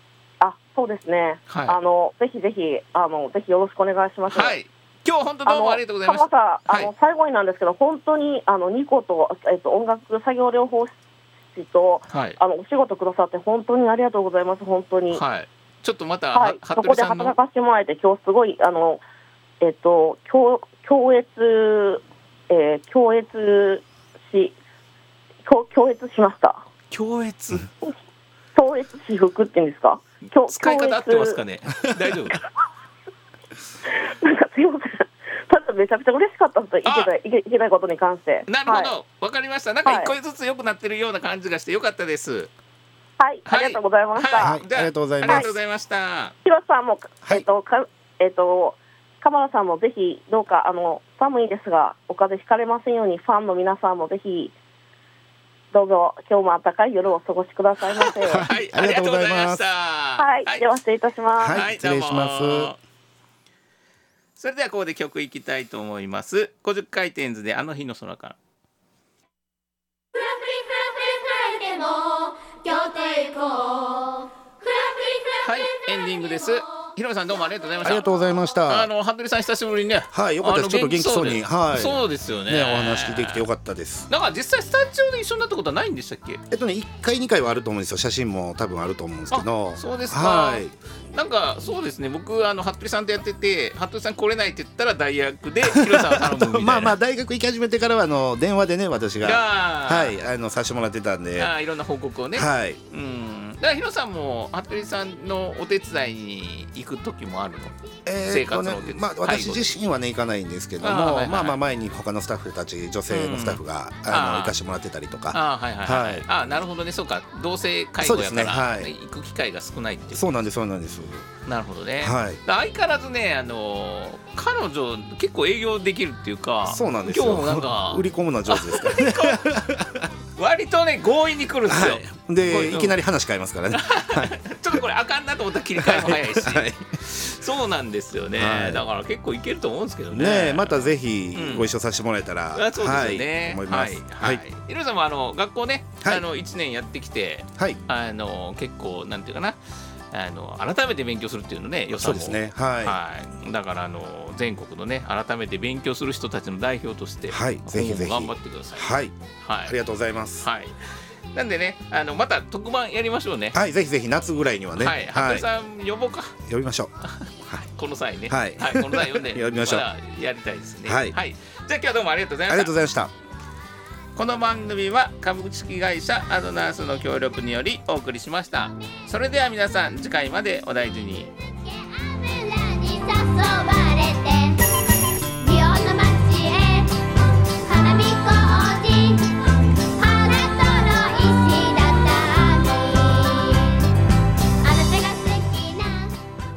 あ、そうですね。はいあの、ぜひぜひ、あの、ぜひよろしくお願いします。はい今日本当どうもありがとうございましたただあの、はい最後になんですけど、本当に、あの、ニコと、えっと、音楽作業療法士と、はいあの、お仕事くださって、本当にありがとうございます、本当に。はいちょっとまた、ははい、そ服こ部でさん働のかせてもらえて、今日すごい、あの、えっと、強強越、えー、強越し、強強越しました。強烈強越私服っていうんですか強使い方合ってますかねね大丈夫 なんか すいません。ただめちゃくちゃ嬉しかったです、いけあないいけいけないことに関して。なるほど、はい。わかりましたなんか一個ずつ良くなってるような感じがして良かったですはい、ありがとうございました。はいじゃありがとうございまあすりがとうございましたヒロさんも、はいえっと、かえっと、鎌田さんもぜひ、どうか、あの、寒いですが、お風邪ひかれませんように、ファンの皆さんもぜひ、どうぞ、今日も暖かい夜をお過ごしくださいませ。ははいあありりがとがとうごうざございいまましすたい、では失礼いたします。はい失礼しますどうもそれではここで曲いきたいと思います50回転図であの日の空からふらふりふらふらふらいでも京都へ行こうふらふはいエりふらふらふらンディングですひろさんどうもありがとうございましあたりがとうございましあたねの服部さん久しぶりにねはいよかったあのですちょっと元気そうにではいそうですよねお話聞いてきてよかったですなんか実際スタジオで一緒になったことはないんでしたっけえっとね1回2回はあると思うんですよ写真も多分あると思うんですけどあそうですか はいなんかそうですね僕あの服部さんとやってて服部さん来れないって言ったら代役でヒロさんを頼むみたいな まあまあ大学行き始めてからはあの電話でね私ががはいあのさせてもらってたんであはーいろんな報告をね、いうんだからヒロさんも服部さんのお手伝いに行く時もあるの生えー活とのねお手伝いまあ、私自身はね行かないんですけどもあーはいはいはいまあまあ前に他のスタッフたち女性のスタッフが、ああーの行かしてもらってたりとかあーはいはいはい、はいあーなるほどねそうか同性介護やから、そうですねはい行く機会が少ないっていうそうなんですそうなんですなるほどね、はいだ相変わらずね、あのー彼女結構営業できるっていうかそうなんですよ今日もなんか 売り込むのは上手ですから ね、割とね強引に来るんですよ、はい、すごいでいきなり話変えますからねちょっとこれあかんなと思ったら切り替えも早いし、はいそうなんですよね、はいだから結構いけると思うんですけどねねえまたぜひうんご一緒させてもらえたら、あそうですよはい、ね、思いはまいすははいい、ヒロさんもあの学校ね、はいあの一年やってきてはい、あの結構なんていうかなあの改めて勉強するっていうのね良さそもうですねはい、はい、だからあの全国のね改めて勉強する人たちの代表として、はいぜひぜひ今後も頑張ってください。はい、はいありがとうございますははい、なんでねあのまた特番やりましょうね。い、ぜひぜひ夏ぐらいにはねはい、服部さん呼ぼうか呼びましょうこの際ね。はいこの際呼んで 呼びましょうだやりたいですね。はいじゃあ今日はどうもありがとうございあまりしたがとうご。ざいましたこの番組は株式会社アドナースの協力によりお送りしましたそれでは皆さん次回までお大事に